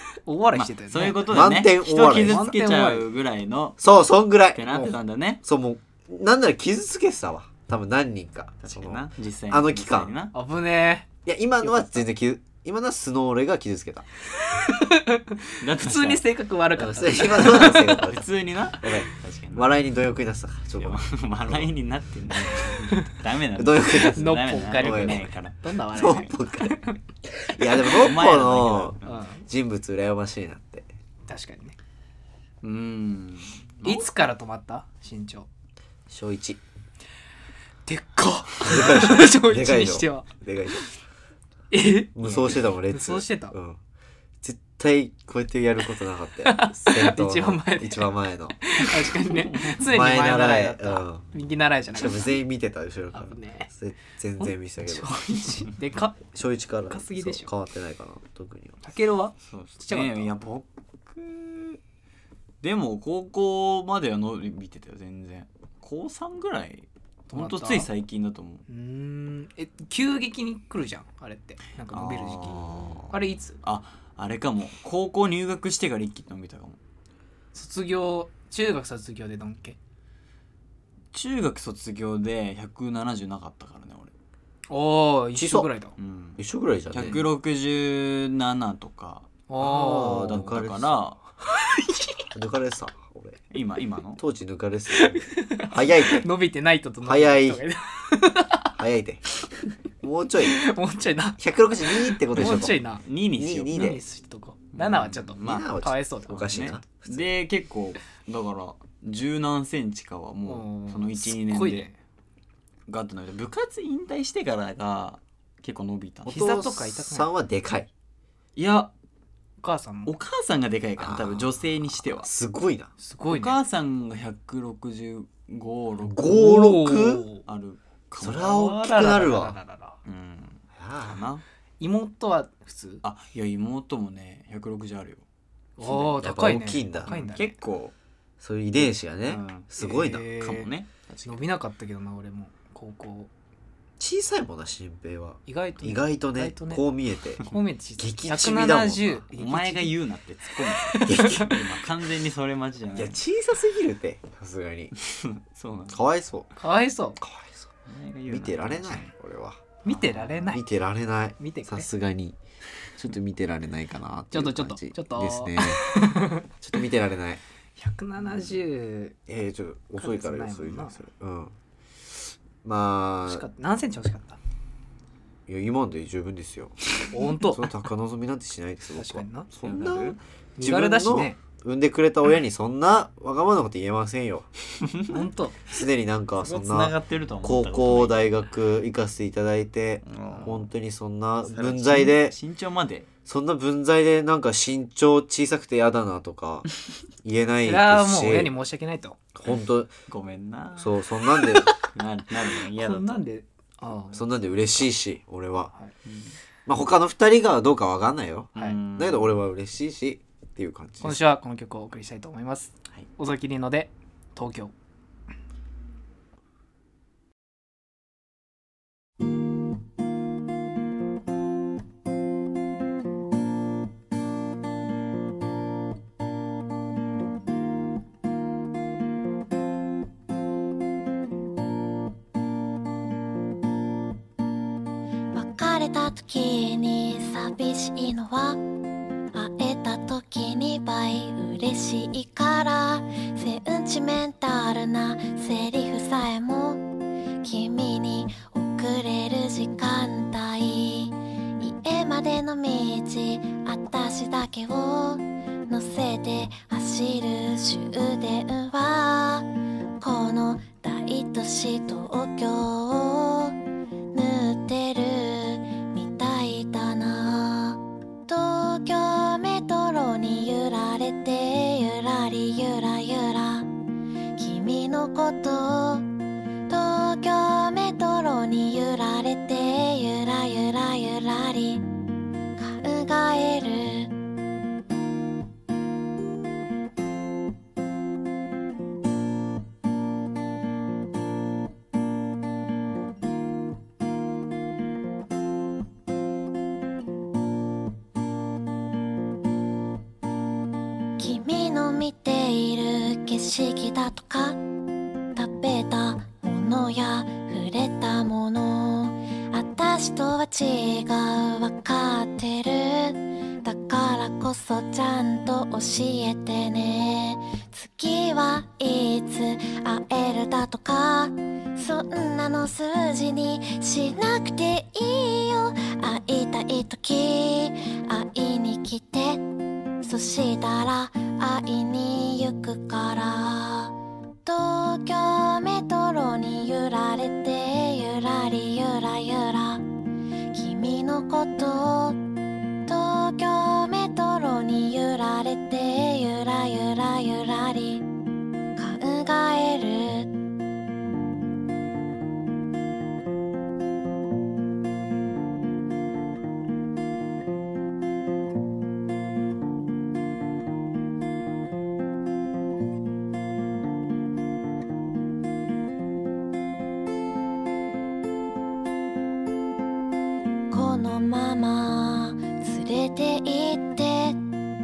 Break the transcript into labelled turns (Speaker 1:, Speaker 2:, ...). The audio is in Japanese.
Speaker 1: 大笑い
Speaker 2: まあ
Speaker 1: してたよね
Speaker 2: そういうことで
Speaker 3: 満
Speaker 2: ね
Speaker 3: 点大
Speaker 2: 人を
Speaker 3: 笑い
Speaker 2: 傷つけちゃうぐらいの
Speaker 3: そうそんぐらい
Speaker 2: ってなってたんだね
Speaker 3: そうもうなんなら傷つけてたわ多分何人か
Speaker 2: 確か
Speaker 3: そ
Speaker 2: に
Speaker 3: の
Speaker 2: な実際に
Speaker 3: あの期間
Speaker 2: 実際にな
Speaker 1: 危ね
Speaker 3: いや今のは全然傷今のはスノーレが傷つけた
Speaker 2: だっ
Speaker 1: え
Speaker 2: て
Speaker 1: 普通に性格悪かった
Speaker 3: そう今のは正解
Speaker 2: 普 通にな
Speaker 3: ごめん
Speaker 2: 確かに
Speaker 3: 笑いに貪欲になってたからちょっ
Speaker 2: い
Speaker 3: と
Speaker 2: や
Speaker 3: ごめん
Speaker 2: 笑いになってないダメな
Speaker 3: 貪欲になって
Speaker 1: のっぽ
Speaker 2: が
Speaker 1: が
Speaker 3: 良くない
Speaker 2: から
Speaker 1: どんな
Speaker 3: た
Speaker 1: 笑
Speaker 3: ノ
Speaker 1: いだよ
Speaker 3: ッポか いやでも
Speaker 2: お
Speaker 3: ノッ
Speaker 2: 前
Speaker 3: ポ
Speaker 2: らだ
Speaker 3: の
Speaker 2: け
Speaker 1: う
Speaker 2: だ
Speaker 1: ん
Speaker 3: 人物羨ましいなって
Speaker 1: 確かにね
Speaker 2: うん
Speaker 1: いつから止まった身長
Speaker 3: 小1
Speaker 1: でっか小
Speaker 3: で
Speaker 1: 一
Speaker 3: かい
Speaker 1: に
Speaker 3: で
Speaker 1: して
Speaker 3: し
Speaker 1: は
Speaker 3: ょでかいでしょ
Speaker 1: え
Speaker 3: 無双してたもん列
Speaker 1: 無双してた
Speaker 3: うん絶対こうやってやることなかった よ先頭の
Speaker 1: 一番前で
Speaker 3: 一番前の
Speaker 1: 確かにね常に前習いだった、
Speaker 3: 前習いうん
Speaker 1: 右習いじゃな
Speaker 3: し
Speaker 1: か
Speaker 3: か
Speaker 1: っ
Speaker 3: も
Speaker 1: た
Speaker 3: 全員見てた後ろから
Speaker 1: 危ね
Speaker 3: ぜ全然見てたけ
Speaker 1: 小
Speaker 3: ど
Speaker 1: 一 でか
Speaker 3: 小1から
Speaker 1: でかすぎでしょ
Speaker 3: そう変わってないかな特には
Speaker 1: たけるは
Speaker 2: そうですね
Speaker 1: ちっちゃかった
Speaker 2: いや僕でも高校まではの見てたよ全然高3ぐらいほんとつい最近だと思う
Speaker 1: うーんえ急激に来るじゃんあれってなんか伸びる時期
Speaker 2: あ
Speaker 1: あ
Speaker 2: ー
Speaker 1: れいつ
Speaker 2: あれかも高校入学してから一気に伸びたかも
Speaker 1: 卒業中学卒業でどんけ
Speaker 2: 中学卒業で170なかったからね俺
Speaker 1: おお一緒ぐらいだ
Speaker 2: うん
Speaker 3: 一緒ぐらいじゃね
Speaker 2: 167とか
Speaker 1: お
Speaker 3: あ
Speaker 2: だ
Speaker 3: ー
Speaker 1: お
Speaker 2: ったから
Speaker 3: 抜かれてた俺
Speaker 2: 今今の
Speaker 3: 当時抜かれてた早いて
Speaker 1: 伸びてないとと伸び
Speaker 3: 早い
Speaker 1: てる人が
Speaker 3: 早いてもうちょい
Speaker 1: る もうちょいな
Speaker 3: 162ってことでし
Speaker 1: も
Speaker 3: ょ
Speaker 1: うちょいな
Speaker 2: 2にしよう
Speaker 3: いいね
Speaker 1: 何しとこ7はちょっと
Speaker 2: まあ
Speaker 1: まあかわいそうだ
Speaker 3: おかしいな、
Speaker 2: ねで結構だから十何センチかはもうその12
Speaker 1: すっ
Speaker 2: 年
Speaker 1: ごい
Speaker 2: で
Speaker 1: ね
Speaker 2: ガッと伸びた部活引退してからが結構伸びた
Speaker 3: お
Speaker 1: お
Speaker 3: 父
Speaker 1: 膝とか痛く
Speaker 3: さ
Speaker 1: ない
Speaker 3: んはでかい
Speaker 2: いや
Speaker 1: お母さん
Speaker 2: お
Speaker 1: も
Speaker 2: 母さんがでかいか
Speaker 3: あ
Speaker 2: ら
Speaker 3: ー
Speaker 2: 多分女性にしては、
Speaker 3: すごいな
Speaker 1: すご
Speaker 2: お
Speaker 1: いね
Speaker 2: 母さんが
Speaker 1: お
Speaker 3: 56?
Speaker 2: 1656
Speaker 1: ー
Speaker 2: あるか
Speaker 3: そ
Speaker 2: も
Speaker 3: りゃ大きくな
Speaker 1: あ
Speaker 3: る
Speaker 1: ららら
Speaker 3: わ
Speaker 1: ららら
Speaker 2: うんか
Speaker 3: あ
Speaker 2: な
Speaker 1: 妹は普通
Speaker 2: あいや妹もね160あるよ
Speaker 1: おお
Speaker 3: やっぱ
Speaker 1: 高いね
Speaker 3: 大きいんだ
Speaker 1: 高いんだね
Speaker 2: 結構
Speaker 3: そういう遺伝子がね、
Speaker 2: うん
Speaker 3: すごいな、
Speaker 1: へー
Speaker 2: かもね確か
Speaker 1: 伸
Speaker 2: に
Speaker 1: びなかったけどな俺も高校
Speaker 3: 小さいもんな新平は
Speaker 1: 意外とね
Speaker 3: 意外と
Speaker 1: 意
Speaker 3: ね
Speaker 1: 外とね
Speaker 3: こう見え て
Speaker 1: こう見えて小さい
Speaker 3: 激チビだもん
Speaker 1: 170
Speaker 2: お前が
Speaker 1: う
Speaker 2: 言うなって突っ込む 今完全にそれ待ちじゃないい
Speaker 3: や小さすぎるってさすがに
Speaker 2: そうなんだ
Speaker 3: かわいそう
Speaker 1: かわいそう
Speaker 3: かわいそう
Speaker 2: お前が言うな
Speaker 3: 見てられない俺は
Speaker 1: 見てられない
Speaker 3: 見てられない
Speaker 1: 見てく
Speaker 3: さ
Speaker 1: れ
Speaker 3: すがにちょっと見てられないかなっていう
Speaker 1: ちょっと
Speaker 3: 感じ
Speaker 1: ちょっと
Speaker 3: で すねちょっと見てられない
Speaker 1: 170
Speaker 3: えー、ちょっと遅いからよ
Speaker 1: 数
Speaker 3: そ
Speaker 1: 少ないうもんな
Speaker 3: ういのそれうんま
Speaker 1: 欲しか
Speaker 3: あ
Speaker 1: った何センチ欲しかった
Speaker 3: いや今ので十分ですよ
Speaker 1: 本当
Speaker 3: その高望みなんてしないです僕
Speaker 1: 確か
Speaker 3: は
Speaker 1: にな
Speaker 3: そんな
Speaker 2: なる
Speaker 1: 身軽だしね
Speaker 3: 産んでくれた親にそんなわがままなこと言えませんよ
Speaker 1: 本当
Speaker 3: すでになんか
Speaker 2: そ
Speaker 3: そ
Speaker 2: こ
Speaker 3: ん
Speaker 2: つなが
Speaker 3: な
Speaker 2: ってるとは思
Speaker 3: 高
Speaker 2: ったことない
Speaker 3: 校大学行かせていただいて
Speaker 2: うん
Speaker 3: 本当にそんな分際で
Speaker 2: 身長まで
Speaker 3: そんな分際でなんか身長小さくて嫌だなとか 言えない
Speaker 1: それ
Speaker 3: で
Speaker 1: は
Speaker 3: す
Speaker 1: もう親に
Speaker 3: し
Speaker 1: 申し訳ないと
Speaker 3: 本当
Speaker 2: ごめんな
Speaker 3: そうそんなん で
Speaker 2: なるなるの嫌だ
Speaker 1: ことんなんでああ
Speaker 3: そんなんで嬉しいし俺は
Speaker 1: はい
Speaker 3: まあ他の二人がどうかわかんないよ
Speaker 1: はい
Speaker 2: うん
Speaker 3: だけど俺は嬉しいしっていう感じで
Speaker 1: 今
Speaker 3: す
Speaker 1: 週はこの曲をお送りしたいと思います
Speaker 2: はい
Speaker 1: 小崎りので東京
Speaker 4: 別れた時に寂しいのは会えた時に倍嬉しいからセンチメンタルなセリフさえも君に送れる時間帯家までの道私だけを乗せて走る終電はこの大都市東京こと東京メトロに揺られてゆらゆらゆらり考える君の見ている景色だとか食べたものや触れたもの私とは違うわかってるだからこそちゃんと教えてね次はいつ会えるだとかそんなの数字にしなくていいよ会いたい時会いに来てそしたら会いに行くから東京メトロに揺られてゆらりゆらゆら君のこと東京メトロに揺られてゆらゆらゆらり考えるこのまま連れて行って